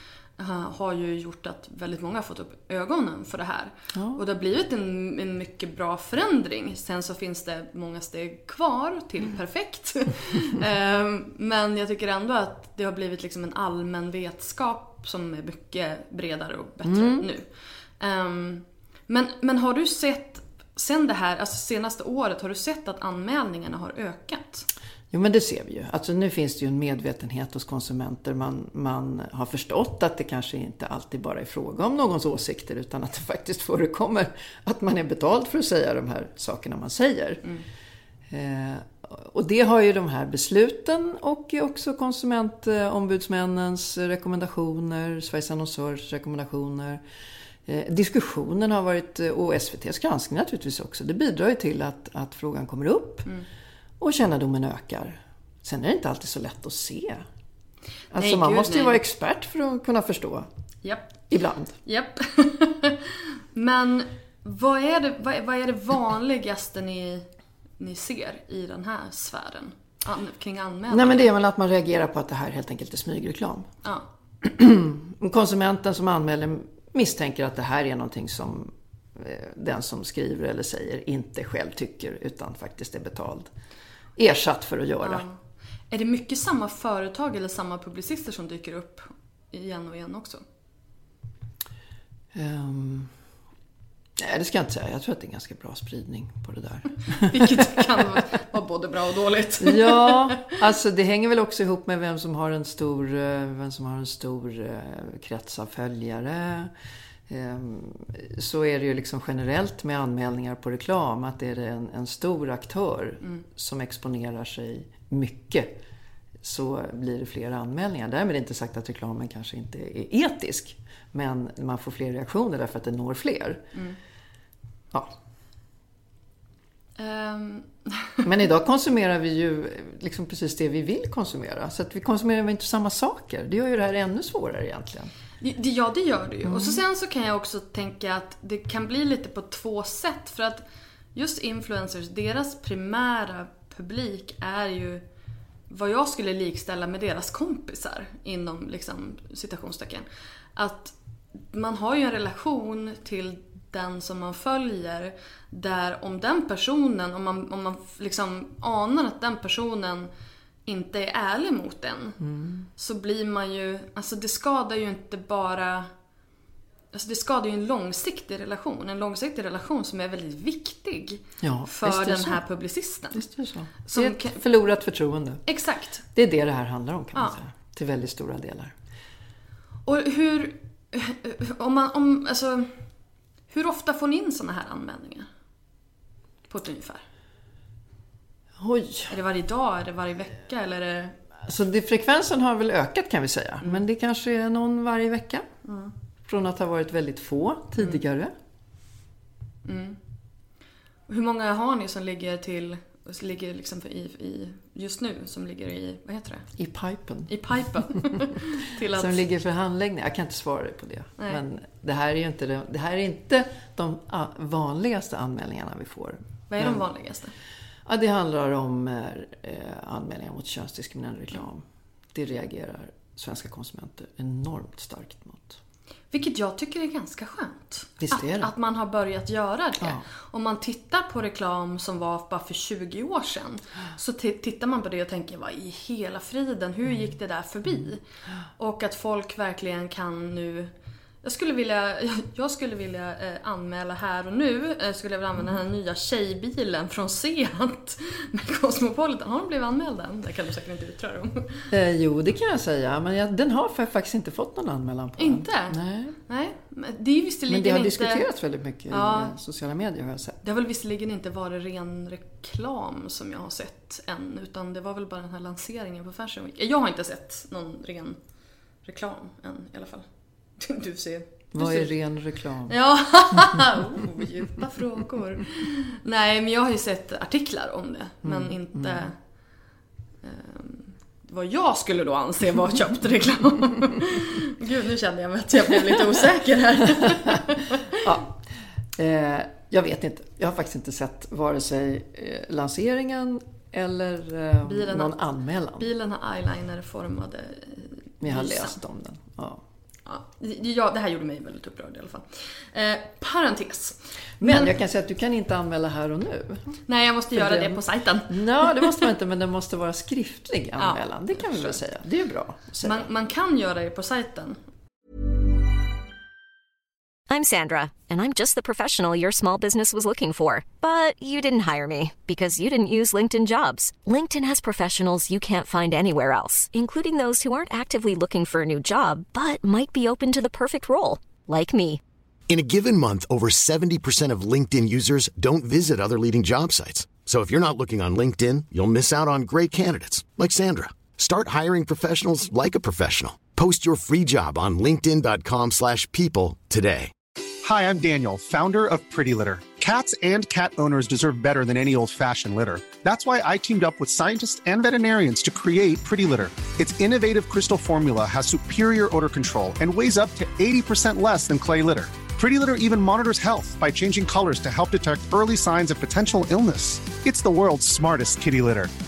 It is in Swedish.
har ju gjort att väldigt många har fått upp ögonen för det här. Och det har blivit en, en mycket bra förändring. Sen så finns det många steg kvar till perfekt. Ehm, Men jag tycker ändå att det har blivit liksom en allmän vetskap som är mycket bredare och bättre nu. Um, men, men har du sett, sen det här, alltså senaste året, har du sett att anmälningarna har ökat? Jo men det ser vi ju. Alltså nu finns det ju en medvetenhet hos konsumenter. Man, man har förstått att det kanske inte alltid bara är fråga om någons åsikter utan att det faktiskt förekommer att man är betald för att säga de här sakerna man säger. Mm. Eh, och det har ju de här besluten och också konsumentombudsmännens rekommendationer, Sveriges annonsörers rekommendationer. Eh, diskussionen har varit, och SVTs granskning naturligtvis också, det bidrar ju till att, att frågan kommer upp. Mm och kännedomen ökar. Sen är det inte alltid så lätt att se. Alltså nej, man gud, måste ju nej. vara expert för att kunna förstå. Japp. Ibland. Japp. Men vad är, det, vad, vad, är det vanligaste ni, ni ser i den här sfären? An, kring anmälningar? Nej men det är väl att man reagerar på att det här helt enkelt är smygreklam. Ja. Konsumenten som anmäler misstänker att det här är någonting som eh, den som skriver eller säger inte själv tycker utan faktiskt är betald ersatt för att göra. Ja. Är det mycket samma företag eller samma publicister som dyker upp igen och igen också? Um, nej, det ska jag inte säga. Jag tror att det är en ganska bra spridning på det där. Vilket kan vara både bra och dåligt. ja, alltså det hänger väl också ihop med vem som har en stor, eh, vem som har en stor eh, krets av följare. Ehm, så är det ju liksom generellt med anmälningar på reklam att det är en, en stor aktör mm. som exponerar sig mycket så blir det fler anmälningar. Därmed inte sagt att reklamen kanske inte är etisk. Men man får fler reaktioner därför att det når fler. Mm. Ja. Um. Men idag konsumerar vi ju liksom precis det vi vill konsumera. Så att vi konsumerar inte samma saker. Det gör ju det här ännu svårare egentligen. Ja, det gör det ju. Mm. Och så sen så kan jag också tänka att det kan bli lite på två sätt. För att just influencers, deras primära publik är ju vad jag skulle likställa med deras kompisar inom liksom, citationstecken. Att man har ju en relation till den som man följer där om den personen, om man, om man liksom anar att den personen inte är ärlig mot en mm. så blir man ju, alltså det skadar ju inte bara Alltså det skadar ju en långsiktig relation. En långsiktig relation som är väldigt viktig ja, för den här publicisten. Visst är det så. Som det är ett förlorat förtroende. Exakt. Det är det det här handlar om kan man säga. Till väldigt stora delar. Och hur... Om man, om, alltså, hur ofta får ni in såna här anmälningar? På ett ungefär? Oj. Är det varje dag? Är det varje vecka? Eller är det... Så det, frekvensen har väl ökat kan vi säga. Mm. Men det kanske är någon varje vecka. Mm. Från att ha varit väldigt få tidigare. Mm. mm. Hur många har ni som ligger till ligger liksom i, i, just nu, som ligger i, vad heter det? I pipen. I pipen. till att... Som ligger för handläggning. Jag kan inte svara på det. Nej. Men det här är inte, det här är inte de vanligaste anmälningarna vi får. Vad är de vanligaste? Ja, det handlar om eh, anmälningar mot könsdiskriminerande reklam. Det reagerar svenska konsumenter enormt starkt mot. Vilket jag tycker är ganska skönt. Visst är det. Att, att man har börjat göra det. Ja. Om man tittar på reklam som var bara för 20 år sedan. Så tittar man på det och tänker, vad i hela friden, hur gick det där förbi? Och att folk verkligen kan nu jag skulle vilja, jag skulle vilja eh, anmäla här och nu, eh, skulle jag vilja använda den här nya tjejbilen från Seat med Cosmopolitan. Har de blivit anmälda än? Det kan du säkert inte yttra dig om. Eh, jo, det kan jag säga. Men jag, den har faktiskt inte fått någon anmälan på Inte? Nej. Nej. Det är visserligen men det har inte... diskuterats väldigt mycket ja, i sociala medier har jag sett. Det har väl visserligen inte varit ren reklam som jag har sett än, utan det var väl bara den här lanseringen på Fashion Week. Jag har inte sett någon ren reklam än i alla fall. Du ser. Vad är ren reklam? Ja, oh, djupa frågor. Nej, men jag har ju sett artiklar om det, men mm, inte mm. um, vad jag skulle då anse vara köpt reklam. Gud, nu kände jag mig att jag blev lite osäker här. ja. Eh, jag vet inte. Jag har faktiskt inte sett vare sig eh, lanseringen eller eh, bilen någon har, anmälan. Bilen har eyeliner-formade Men jag har läst om den. Ja. Ja, det här gjorde mig väldigt upprörd i alla fall. Eh, parentes. Men, men, jag kan säga att du kan inte anmäla här och nu. Nej, jag måste göra den... det på sajten. Ja, det måste man inte, men det måste vara skriftlig anmälan. Ja, det kan vi väl säga. Det är bra. Man, man kan göra det på sajten. I'm Sandra, and I'm just the professional your small business was looking for. But you didn't hire me because you didn't use LinkedIn jobs. LinkedIn has professionals you can't find anywhere else, including those who aren't actively looking for a new job but might be open to the perfect role, like me. In a given month, over 70% of LinkedIn users don't visit other leading job sites. So if you're not looking on LinkedIn, you'll miss out on great candidates like Sandra. Start hiring professionals like a professional. Post your free job on linkedin.com/people today. Hi, I'm Daniel, founder of Pretty Litter. Cats and cat owners deserve better than any old-fashioned litter. That's why I teamed up with scientists and veterinarians to create Pretty Litter. Its innovative crystal formula has superior odor control and weighs up to 80% less than clay litter. Pretty Litter even monitors health by changing colors to help detect early signs of potential illness. It's the world's smartest kitty litter.